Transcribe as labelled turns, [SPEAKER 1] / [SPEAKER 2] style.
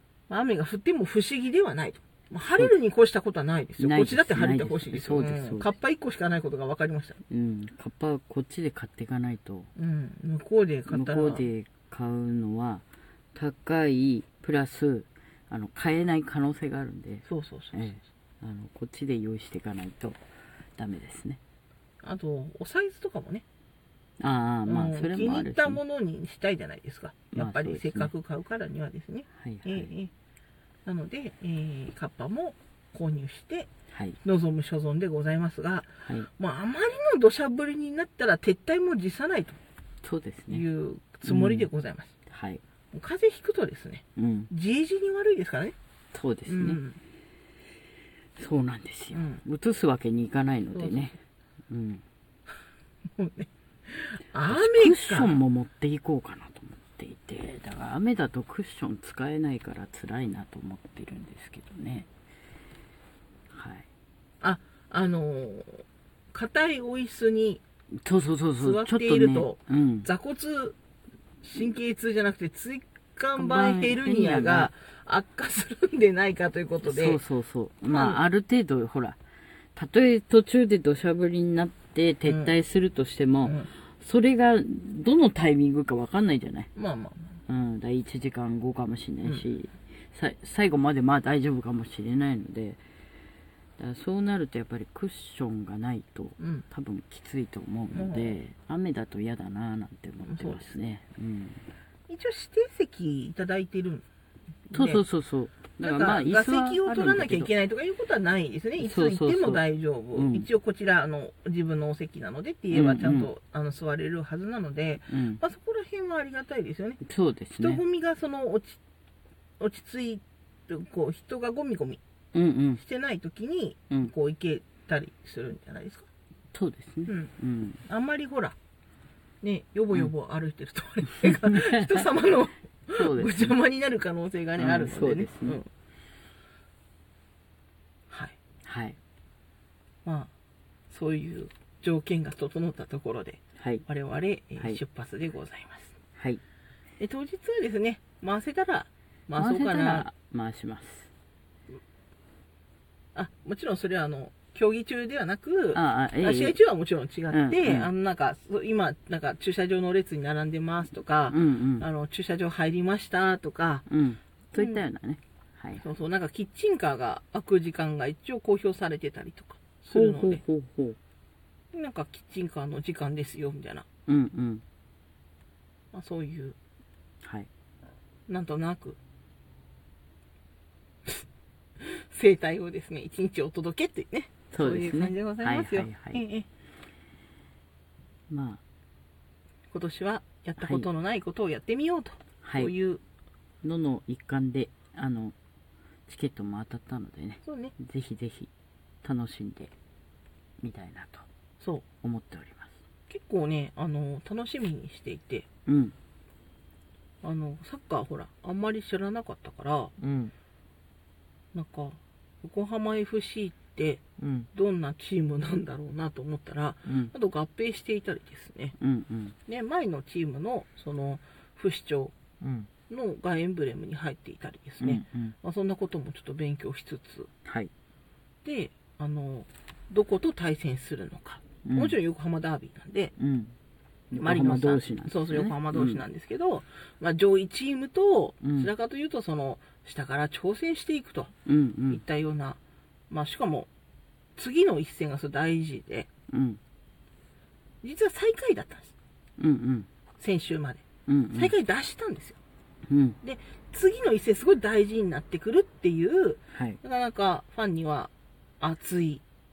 [SPEAKER 1] まあ雨が降っても不思議ではないと。まあ晴れるに越したことはないですよ。
[SPEAKER 2] ない
[SPEAKER 1] こっ
[SPEAKER 2] です
[SPEAKER 1] ちだって晴れてほしいですよ。
[SPEAKER 2] ないですそうで
[SPEAKER 1] う
[SPEAKER 2] すそうんです
[SPEAKER 1] カッパ1個しかないことが分かりました。
[SPEAKER 2] うん。カッパこっちで買っていかないと、
[SPEAKER 1] うん。向こうで買っ
[SPEAKER 2] 向
[SPEAKER 1] たら。
[SPEAKER 2] こうで買うのは、高い、プラス、あの、買えない可能性があるんで、
[SPEAKER 1] そうそうそう。
[SPEAKER 2] ええ。あの、こっちで用意していかないと、ダメですね。
[SPEAKER 1] あと、おサイズとかもね。
[SPEAKER 2] ああ、
[SPEAKER 1] う
[SPEAKER 2] まあ、
[SPEAKER 1] ん
[SPEAKER 2] それ
[SPEAKER 1] 気に
[SPEAKER 2] もあ
[SPEAKER 1] 入
[SPEAKER 2] る
[SPEAKER 1] っ
[SPEAKER 2] しね。
[SPEAKER 1] たものにしたいじゃないですか。やっぱ
[SPEAKER 2] まあそう
[SPEAKER 1] り
[SPEAKER 2] です
[SPEAKER 1] せっ
[SPEAKER 2] ね
[SPEAKER 1] かく買うからにはですね。
[SPEAKER 2] はいは
[SPEAKER 1] ええ
[SPEAKER 2] い。
[SPEAKER 1] ええなので、ええカッパも購入して、
[SPEAKER 2] はい。
[SPEAKER 1] 望む所存でございますが、
[SPEAKER 2] はい。
[SPEAKER 1] まあ、あまりの土砂降りになったら撤退も辞さないと
[SPEAKER 2] そうです
[SPEAKER 1] い
[SPEAKER 2] ね。
[SPEAKER 1] うつもりでございます。
[SPEAKER 2] はい。
[SPEAKER 1] 風邪ひくとですね、
[SPEAKER 2] うん。
[SPEAKER 1] じいじに悪いですからね。
[SPEAKER 2] そうです
[SPEAKER 1] う
[SPEAKER 2] ね。
[SPEAKER 1] ん
[SPEAKER 2] そうなんですよ
[SPEAKER 1] うん。
[SPEAKER 2] 移すわけにいかないのでね。うん。
[SPEAKER 1] もうね
[SPEAKER 2] ク
[SPEAKER 1] 雨
[SPEAKER 2] ッション
[SPEAKER 1] か。
[SPEAKER 2] も持っていこうかなと思っていて、だから雨だとクッション使えないから辛いなと思ってるんですけどね。はい。
[SPEAKER 1] あ、あのー硬いお椅子に
[SPEAKER 2] そうそうそうそ
[SPEAKER 1] 座っ
[SPEAKER 2] う。
[SPEAKER 1] ていると
[SPEAKER 2] ちょっねうん。
[SPEAKER 1] 座骨神経痛じゃなくて椎間板ヘルニアが悪化するんでないかということで、
[SPEAKER 2] そうそうそう。ま
[SPEAKER 1] うん
[SPEAKER 2] あ、ある程度、ほら、たとえ途中で土砂降りになって撤退するとしても、
[SPEAKER 1] うん
[SPEAKER 2] それがどのタイミングかわかんないじゃない。
[SPEAKER 1] まあまあま
[SPEAKER 2] うん、第1時間後かもしれないし、さ最後までまあ大丈夫かもしれないのでだからそうなるとやっぱりクッションがないと
[SPEAKER 1] あ、うん。
[SPEAKER 2] 多分きついと思うので、雨だと嫌だなーなんて思ってますねうん
[SPEAKER 1] 一応指定席いただいてるんで。
[SPEAKER 2] そうそうそうそうだ
[SPEAKER 1] な
[SPEAKER 2] か
[SPEAKER 1] ん
[SPEAKER 2] らま
[SPEAKER 1] か
[SPEAKER 2] あ椅
[SPEAKER 1] 座
[SPEAKER 2] 子はあ
[SPEAKER 1] 席を取
[SPEAKER 2] る
[SPEAKER 1] ら
[SPEAKER 2] ん
[SPEAKER 1] なきゃ
[SPEAKER 2] だけ
[SPEAKER 1] い
[SPEAKER 2] ど
[SPEAKER 1] けないとかいうことはないですね。いつ
[SPEAKER 2] そうそうそう
[SPEAKER 1] 行っても大丈夫。
[SPEAKER 2] うん
[SPEAKER 1] 一応こちら、あの、自分のお席なのでって言えばちゃんと、
[SPEAKER 2] うんう
[SPEAKER 1] あの座れるはずなので、
[SPEAKER 2] うん
[SPEAKER 1] まあ、そこら辺はありがたいですよね。
[SPEAKER 2] そうです
[SPEAKER 1] 人
[SPEAKER 2] ね
[SPEAKER 1] 混みがその落ち落ち着いてこう人がゴミゴミ
[SPEAKER 2] うんうん
[SPEAKER 1] してない時に
[SPEAKER 2] うん
[SPEAKER 1] こう行けたりするんじゃないですか。
[SPEAKER 2] そうですね
[SPEAKER 1] うん、
[SPEAKER 2] うん
[SPEAKER 1] あんまりほらねよぼよぼ歩いてると、あ れが人様の
[SPEAKER 2] そう
[SPEAKER 1] ご
[SPEAKER 2] です
[SPEAKER 1] 邪魔になる可能性がね、
[SPEAKER 2] うん
[SPEAKER 1] あるの
[SPEAKER 2] そ
[SPEAKER 1] で
[SPEAKER 2] う
[SPEAKER 1] ね
[SPEAKER 2] で。すね
[SPEAKER 1] んはい、
[SPEAKER 2] はい
[SPEAKER 1] まあそういう条件が整ったところで
[SPEAKER 2] はい
[SPEAKER 1] 我々、えー
[SPEAKER 2] はい
[SPEAKER 1] 出発でございます。
[SPEAKER 2] はい
[SPEAKER 1] で当日はですね回せたら回
[SPEAKER 2] 合わ
[SPEAKER 1] そ
[SPEAKER 2] せ
[SPEAKER 1] う
[SPEAKER 2] た
[SPEAKER 1] かな
[SPEAKER 2] ら回します
[SPEAKER 1] あもちろんそれはあの競技中ではなく
[SPEAKER 2] ああええ
[SPEAKER 1] あ試合中はもちろん違って、
[SPEAKER 2] うんうん
[SPEAKER 1] あのなんかそう今なんか駐車場の列に並んでますとか
[SPEAKER 2] う、ん
[SPEAKER 1] あの駐車場入りましたとか
[SPEAKER 2] うんうんといったようなね、はい
[SPEAKER 1] そうそうなんかキッチンカーが開く時間が一応公表されてたりとかす
[SPEAKER 2] ほ
[SPEAKER 1] る
[SPEAKER 2] う
[SPEAKER 1] の
[SPEAKER 2] ほう
[SPEAKER 1] で
[SPEAKER 2] ほうほう
[SPEAKER 1] なんかキッチンカーの時間ですよみたいな、
[SPEAKER 2] うんうん
[SPEAKER 1] まあ、そういう
[SPEAKER 2] はい
[SPEAKER 1] なんとなく 生態をですね一日お届けっていうね
[SPEAKER 2] そうです
[SPEAKER 1] いう
[SPEAKER 2] ね
[SPEAKER 1] 感じでございますよ、
[SPEAKER 2] はいはいはい
[SPEAKER 1] ええ
[SPEAKER 2] ま
[SPEAKER 1] 今年はやったことのないことをやってみようと、
[SPEAKER 2] あは
[SPEAKER 1] そう
[SPEAKER 2] い
[SPEAKER 1] いう
[SPEAKER 2] のの一環であのチケットも当たったのでね
[SPEAKER 1] そうね
[SPEAKER 2] ぜひぜひ楽しんでみたいなと
[SPEAKER 1] そう
[SPEAKER 2] 思っております
[SPEAKER 1] 結構ねあの楽しみにしていて
[SPEAKER 2] うん
[SPEAKER 1] あのサッカーほらあんまり知らなかったから
[SPEAKER 2] うん
[SPEAKER 1] なんか横浜 FC って
[SPEAKER 2] うん
[SPEAKER 1] どんなチームなんだろうなと思ったら
[SPEAKER 2] うん
[SPEAKER 1] あと合併していたりですね
[SPEAKER 2] うんうん
[SPEAKER 1] ね前のチームのその不死鳥
[SPEAKER 2] うん
[SPEAKER 1] のがエンブレムに入っていたりです
[SPEAKER 2] う
[SPEAKER 1] ね、
[SPEAKER 2] んうん
[SPEAKER 1] まあ、そんなこともちょっと勉強しつつ
[SPEAKER 2] はい
[SPEAKER 1] であのどこと対戦するのか、
[SPEAKER 2] うん
[SPEAKER 1] もちろん横浜ダービーなんで
[SPEAKER 2] うん
[SPEAKER 1] マリノス
[SPEAKER 2] 横浜同士なんですね
[SPEAKER 1] そうそう横浜同士なんですけど、まあ、上位チームと
[SPEAKER 2] うん
[SPEAKER 1] どちらかというとその下から挑戦していくと
[SPEAKER 2] うんう
[SPEAKER 1] いっ
[SPEAKER 2] ん
[SPEAKER 1] たような、まあ、しかも次の一戦がそれ大事で
[SPEAKER 2] うん
[SPEAKER 1] 実は最下位だったんです
[SPEAKER 2] うんうん
[SPEAKER 1] 先週まで
[SPEAKER 2] うんうん
[SPEAKER 1] 最下位出したんですよ、
[SPEAKER 2] うん
[SPEAKER 1] で次の一戦すごい大事になってくるっていう
[SPEAKER 2] はい
[SPEAKER 1] なかなかファンには熱い